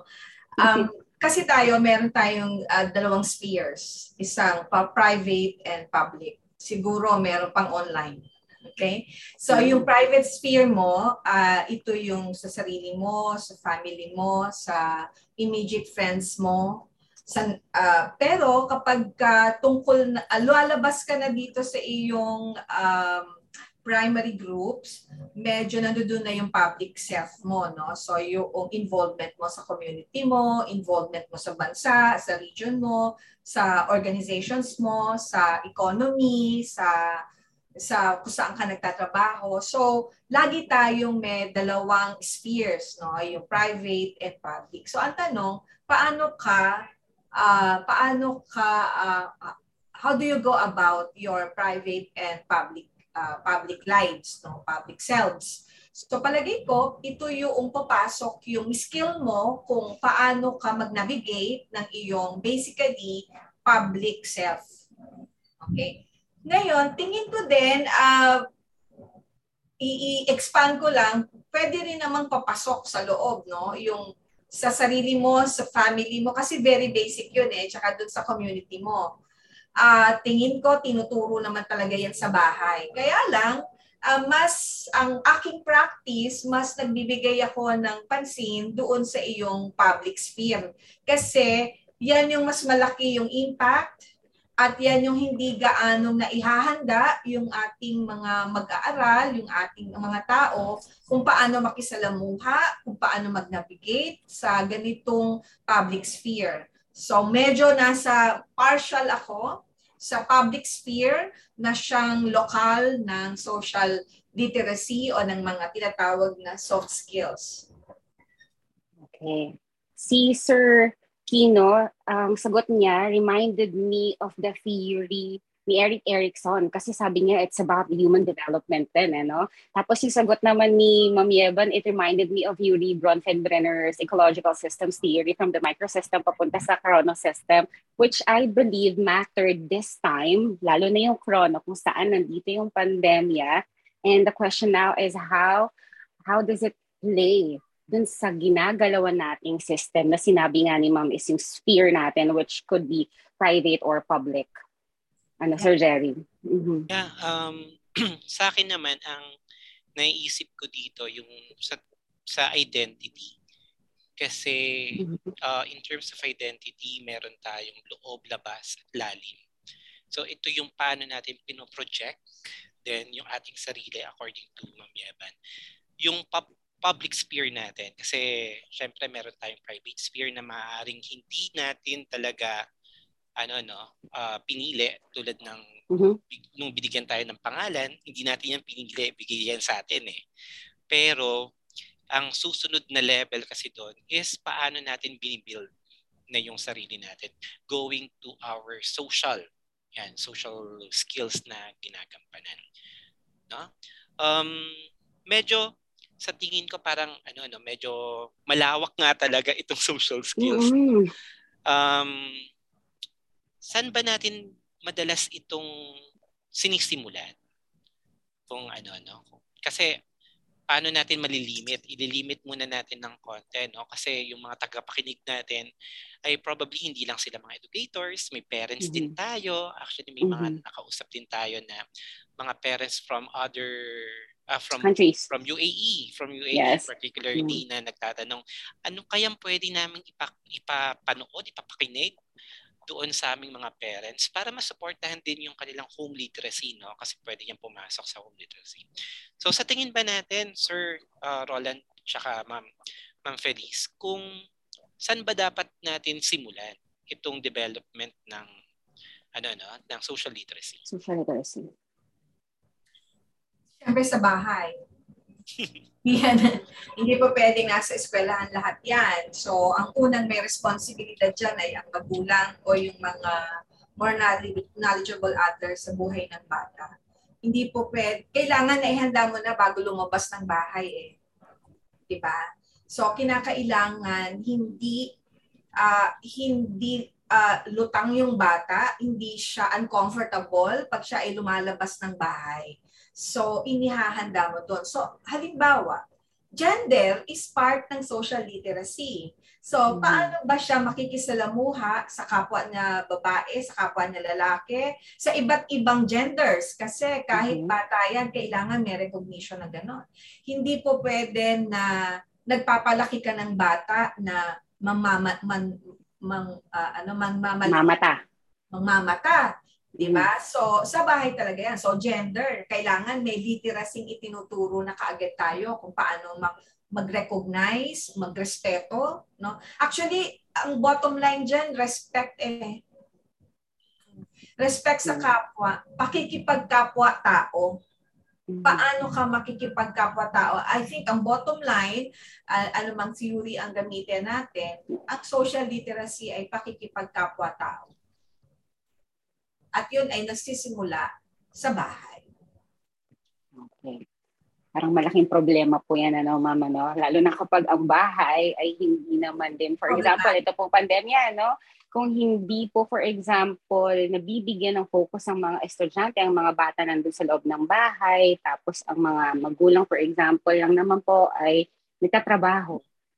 um, kasi tayo, meron tayong ah, dalawang spheres. Isang pa private and public. Siguro meron pang online. Okay? So, yung private sphere mo, ah, ito yung sa sarili mo, sa family mo, sa immediate friends mo. Sa, ah, pero kapag ka tungkol na, ah, lumalabas ka na dito sa iyong um, primary groups, medyo nandoon na yung public self mo, no? So, yung involvement mo sa community mo, involvement mo sa bansa, sa region mo, sa organizations mo, sa economy, sa sa kung saan ka nagtatrabaho. So, lagi tayong may dalawang spheres, no? Yung private and public. So, ang tanong, paano ka ah, paano ka ah, how do you go about your private and public uh, public lives, no, public selves. So palagay ko, ito yung papasok yung skill mo kung paano ka mag-navigate ng iyong basically public self. Okay? Ngayon, tingin ko din, uh, i-expand ko lang, pwede rin namang papasok sa loob, no? Yung sa sarili mo, sa family mo, kasi very basic yun eh, tsaka dun sa community mo uh, tingin ko tinuturo naman talaga yan sa bahay. Kaya lang, uh, mas ang aking practice, mas nagbibigay ako ng pansin doon sa iyong public sphere. Kasi yan yung mas malaki yung impact at yan yung hindi gaano na ihahanda yung ating mga mag-aaral, yung ating mga tao, kung paano makisalamuha, kung paano mag-navigate sa ganitong public sphere. So medyo nasa partial ako sa public sphere na siyang lokal ng social literacy o ng mga tinatawag na soft skills. Okay. Si Sir Kino, ang sagot niya reminded me of the theory ni Eric Erickson kasi sabi niya it's about human development din, eh, no? Tapos yung sagot naman ni Ma'am Yeban, it reminded me of Yuri Bronfenbrenner's ecological systems theory from the microsystem papunta sa chronosystem, which I believe mattered this time, lalo na yung chrono, kung saan nandito yung pandemya. And the question now is how how does it play dun sa ginagalawan nating system na sinabi nga ni ma'am is yung sphere natin which could be private or public. Ano, Sir Jerry? Mm-hmm. Yeah, um, sa akin naman, ang naiisip ko dito yung sa, sa identity. Kasi uh, in terms of identity, meron tayong loob, labas, at lalim. So ito yung paano natin pinoproject then yung ating sarili according to Ma'am Yeban. Yung pub- public sphere natin kasi syempre meron tayong private sphere na maaaring hindi natin talaga ano no uh, pinili tulad ng mm-hmm. nung binigyan tayo ng pangalan hindi natin yan pinili bigay yan sa atin eh pero ang susunod na level kasi doon is paano natin binibuild na yung sarili natin going to our social yan social skills na ginagampanan no um medyo sa tingin ko parang ano ano medyo malawak nga talaga itong social skills mm-hmm. um saan ba natin madalas itong sinisimulan? Kung ano, no? Kasi paano natin malilimit? Ililimit muna natin ng konti, no? Kasi yung mga tagapakinig natin ay probably hindi lang sila mga educators, may parents mm-hmm. din tayo. Actually, may mm-hmm. mga nakausap din tayo na mga parents from other uh, from countries from UAE from UAE yes. particularly mm-hmm. na nagtatanong ano kayang pwede naming ipa, ipapanood ipapakinig doon sa aming mga parents para masuportahan din yung kanilang home literacy, no? Kasi pwede yan pumasok sa home literacy. So sa tingin ba natin, Sir uh, Roland, tsaka Ma'am, Ma'am Feliz, kung saan ba dapat natin simulan itong development ng ano no, ng social literacy? Social literacy. Siyempre sa bahay. yan, hindi pa pwedeng nasa eskwelahan lahat yan. So, ang unang may responsibilidad dyan ay ang magulang o yung mga more knowledgeable others sa buhay ng bata. Hindi po pwede. Kailangan na ihanda mo na bago lumabas ng bahay eh. 'Di ba? So kinakailangan hindi uh, hindi uh, lutang yung bata, hindi siya uncomfortable pag siya ay lumalabas ng bahay. So, inihahanda mo doon. So, halimbawa, gender is part ng social literacy. So, mm-hmm. paano ba siya makikisalamuha sa kapwa niya babae, sa kapwa niya lalaki, sa iba't ibang genders? Kasi kahit mm-hmm. bata yan, kailangan may recognition na gano'n. Hindi po pwede na nagpapalaki ka ng bata na mamama, man, mang, uh, ano, mang mamata. Mangmamata. Di ba? So, sa bahay talaga yan. So, gender, kailangan may literacy itinuturo na kaagad tayo kung paano mag mag-recognize, magrespeto, no? Actually, ang bottom line diyan, respect eh. Respect sa kapwa, pakikipagkapwa tao. Paano ka makikipagkapwa tao? I think ang bottom line, uh, anumang theory ang gamitin natin, ang social literacy ay pakikipagkapwa tao. At yun ay nagsisimula sa bahay. Okay parang malaking problema po yan, ano, mama, no? Lalo na kapag ang bahay ay hindi naman din. For example, ito pong pandemya, no? Kung hindi po, for example, nabibigyan ng focus ang mga estudyante, ang mga bata nandun sa loob ng bahay, tapos ang mga magulang, for example, lang naman po ay nagtatrabaho.